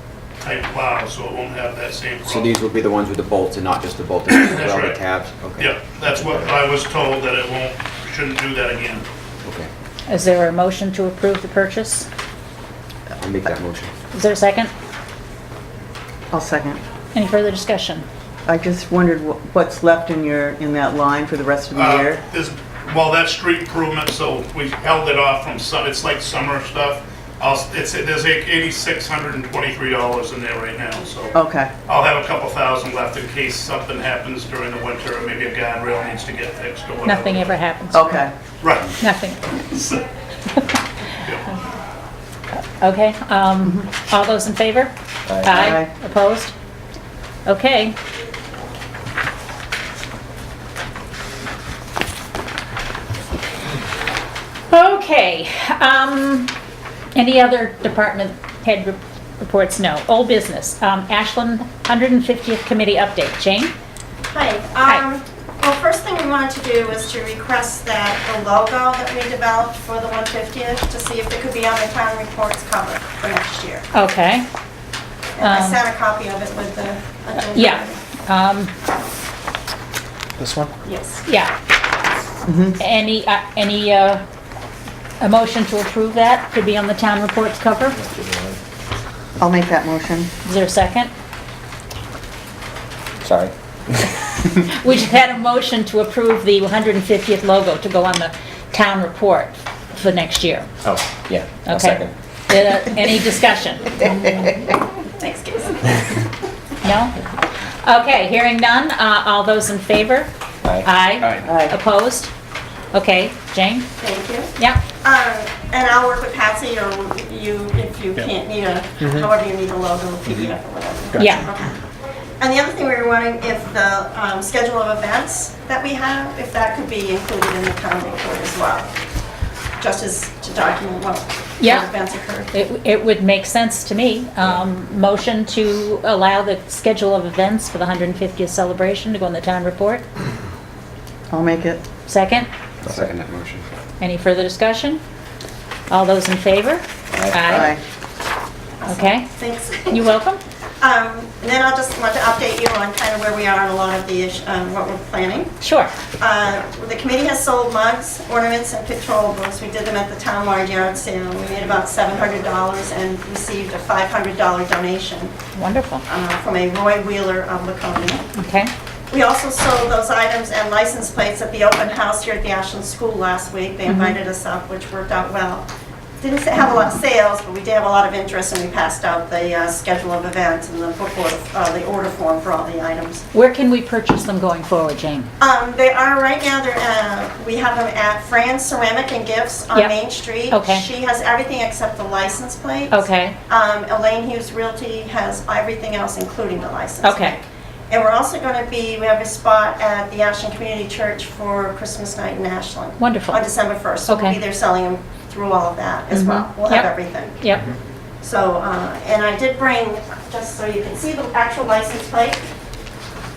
type plow, so it won't have that same So problem. these will be the ones with the bolts and not just the bolt and That's rubber right. tabs? Okay. Yeah, that's what I was told, that it won't, shouldn't do that again. Okay, Is there a motion to approve the purchase? I'll make that motion. Is there a second? I'll second. Any further discussion? I just wondered wh- what's left in your, in that line for the rest of the Uh, year? This, well, that's street improvement, so we held it off from, su- it's like summer stuff. I'll, s- it's, there's eighty-six hundred and twenty-three dollars in there right now, so. Okay, I'll have a couple thousand left in case something happens during the winter, or maybe a guardrail needs to get fixed or whatever. Nothing ever happens. okay. Right. Nothing. So- Okay, um, all those in favor? Aye. Opposed? Okay. Okay, um, any other department head rep- reports? No. Old business, um, Ashland 150th Committee update. Jane? Hi. Um, Well, first thing we wanted to do was to request that the logo that we developed for the 150th, to see if it could be on the town reports cover for next year. Okay, And I Um, sent a copy of it with the agenda. yeah, um, This one? Yes. yeah. Any, uh, any, uh, a motion to approve that to be on the town reports cover? I'll make that motion. Is there a second? Sorry. We just had a motion to approve the 150th logo to go on the town report for next year. Oh, yeah. I'll Okay. second. Uh, Any discussion? Thanks, Casey. No? Okay, hearing none, uh, all those in favor? Aye. Aye. Aye. Opposed? Okay, Jane? Thank you. Yeah, Um, And I'll work with Patsy or you if you can't need a, however you need a logo, pick it up or whatever. yeah, Okay. And the other thing we were wondering if the um, schedule of events that we have, if that could be included in the town report as well, just as to document what Yeah. what events occurred. it it would make sense to me. Um, Motion to allow the schedule of events for the 150th celebration to go in the town report. I'll make it. Second? I'll second that motion. Any further discussion? All those in favor? Aye. Okay, Thanks. you're welcome. Um, And then I'll just want to update you on kind of where we are on a lot of the, ish- um, what we're planning. Sure. Uh, The committee has sold mugs, ornaments, and controllables. We did them at the town yard yard sale. We made about $700 and received a $500 donation Wonderful. uh, from a Roy Wheeler of Laconia. Okay. We also sold those items and license plates at the open house here at the Ashland School last week. They invited us up, which worked out well. Didn't sa- have a lot of sales, but we did have a lot of interest, and we passed out the uh, schedule of events and the book order, uh, the order form for all the items. Where can we purchase them going forward, Jane? Um, They are, right now, they're, uh, we have them at Fran's Ceramic and Gifts on Yep. Main Street. Okay. She has everything except the license plates. Okay, Um, Elaine Hughes Realty has everything else, including the license. Okay. And we're also going to be, we have a spot at the Ashland Community Church for Christmas night in Ashland. Wonderful. On December 1st. So we'll Okay. Mm-hmm. be there selling them through all of that as well. We'll have Yep. everything. yep, So, uh, and I did bring, just so you can see the actual license plate.